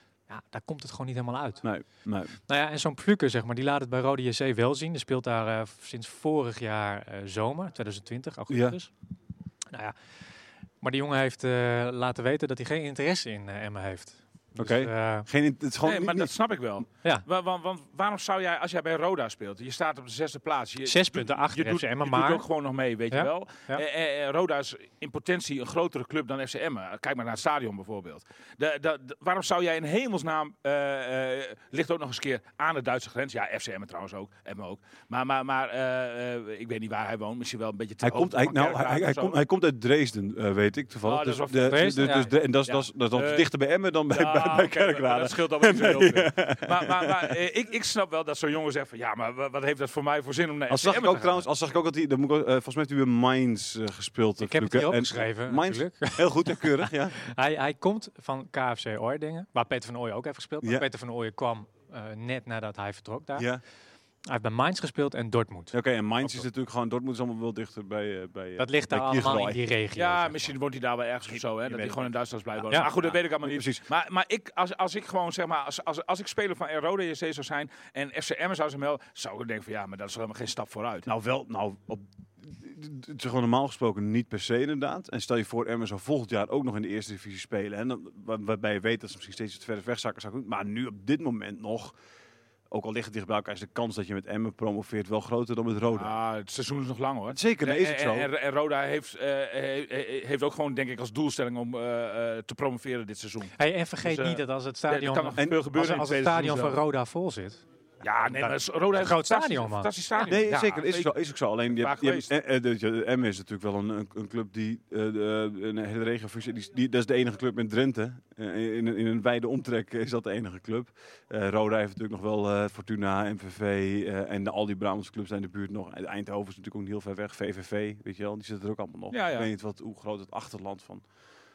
Ja, daar komt het gewoon niet helemaal uit. nee, nee. Nou ja, en zo'n Pluker, zeg maar, die laat het bij Rode JC wel zien. Die speelt daar eh, v- sinds vorig jaar eh, zomer, 2020, augustus. Nou ja, maar die jongen heeft eh, laten weten dat hij geen interesse in eh Emmen heeft. Dus, Oké. eh, Geen, het is gewoon nee, niet- maar dat niet- snap ik wel. Ja. Wa- wa- want waarom zou jij, als jij bij Roda speelt, je staat op de zesde plaats. Je, Zes punten achter je doet, FC Emmen, je maar- doet ook gewoon nog mee, weet Ja, je wel. ja. Eh, eh, Roda is in potentie een grotere club dan FC Emmen. Kijk maar naar het stadion bijvoorbeeld. De, de- de- waarom zou jij in hemelsnaam, eh, eh, ligt ook nog eens een keer aan de Duitse grens. Ja, FC Emmen trouwens ook, Emmen ook. Maar, maar, maar eh, eh, ik weet niet waar hij woont, misschien wel een beetje te hij hoog komt, hij, van nou, Kerkraad hij, hij, of zo. komt, hij komt uit Dresden, eh, weet ik toevallig. Oh, dat is dus wel de, Dresden, de- dus ja. de- en dat is- Ja. dat is- dat is dan Eh, dichter bij Emmen dan bij, Ja, bij, bij oké, maar Kerkrade. Dat scheelt dan wel niet zo heel veel. Maar, maar, maar eh, ik, ik snap wel dat zo'n jongen zegt van... Ja, maar wa- wat heeft dat voor mij voor zin om naar Als FC zag ik Emmen ook te gaan? trouwens, als zag ik ook dat hij, dat moet ik ook, eh, volgens mij heeft hij bij Mainz eh, gespeeld. eh, Ik heb het Fluke. hier En- opgeschreven, Mainz, natuurlijk. heel goed en keurig, ja. Hij, hij komt van KFC Oordingen, waar Peter van Ooyen ook heeft gespeeld. Maar Ja. Peter van Ooyen kwam eh, net nadat hij vertrok daar. ja. Hij heeft bij Mainz gespeeld en Dortmund. Oké, en Mainz is natuurlijk gewoon, Dortmund is allemaal wel dichter bij... eh bij eh, Dat ligt bij daar allemaal Kirchhoff. in die regio. zeg Ja, maar. misschien wordt hij daar wel ergens of zo. Hè, dat hij weet gewoon in Duitsland blijft wonen. Ja. maar goed, dat weet ik allemaal niet. Precies. Maar, maar ik, als, als ik gewoon zeg maar... Als, als, als ik speler van Rode JC zou zijn en FC Emmen zou zijn melden... Zou ik denken van ja, maar dat is helemaal geen stap vooruit. Nou, wel, nou, op, het is gewoon normaal gesproken niet per se inderdaad. En stel je voor, Emmen zou volgend jaar ook nog in de eerste divisie spelen. En dan, waar- waarbij je weet dat ze misschien steeds het verder wegzakken. zou kunnen. Maar nu op dit moment nog, ook al ligt het dicht bij elkaar, is de kans dat je met Emmen promoveert wel groter dan met Roda. Ah, het seizoen is nog lang hoor. Zeker, dat is En- ook zo. En, en, en Roda heeft, eh, he- he- heeft ook gewoon, denk ik, als doelstelling om eh, eh, te promoveren dit seizoen. Hey, en vergeet Dus, eh, niet dat als het Ja, er stadion, kan nog als, en- veel gebeuren in dus, als het tweede stadion seizoen van zelf. Roda vol zit. Ja, nee, maar Roda heeft groot een fantastisch- stadion, man. fantastisch stadion. Nee, Ja, zeker. Is, weet ook zo, is ook zo. Alleen, je hebt, je Vaak hebt, eh, eh, dat je- Emmen is natuurlijk wel een, een, een club die eh, de- een hele regio functie- die, die- Dat is de enige club met Drenthe. Eh, in, in een wijde omtrek is dat de enige club. Eh, Roda heeft natuurlijk nog wel eh, Fortuna, MVV eh, en de, al die Brabantse clubs zijn in de buurt nog. En Eindhoven is natuurlijk ook niet heel ver weg. VVV, weet je wel, die zitten er ook allemaal nog. Ja, ja. Ik weet niet wat, hoe groot het achterland van...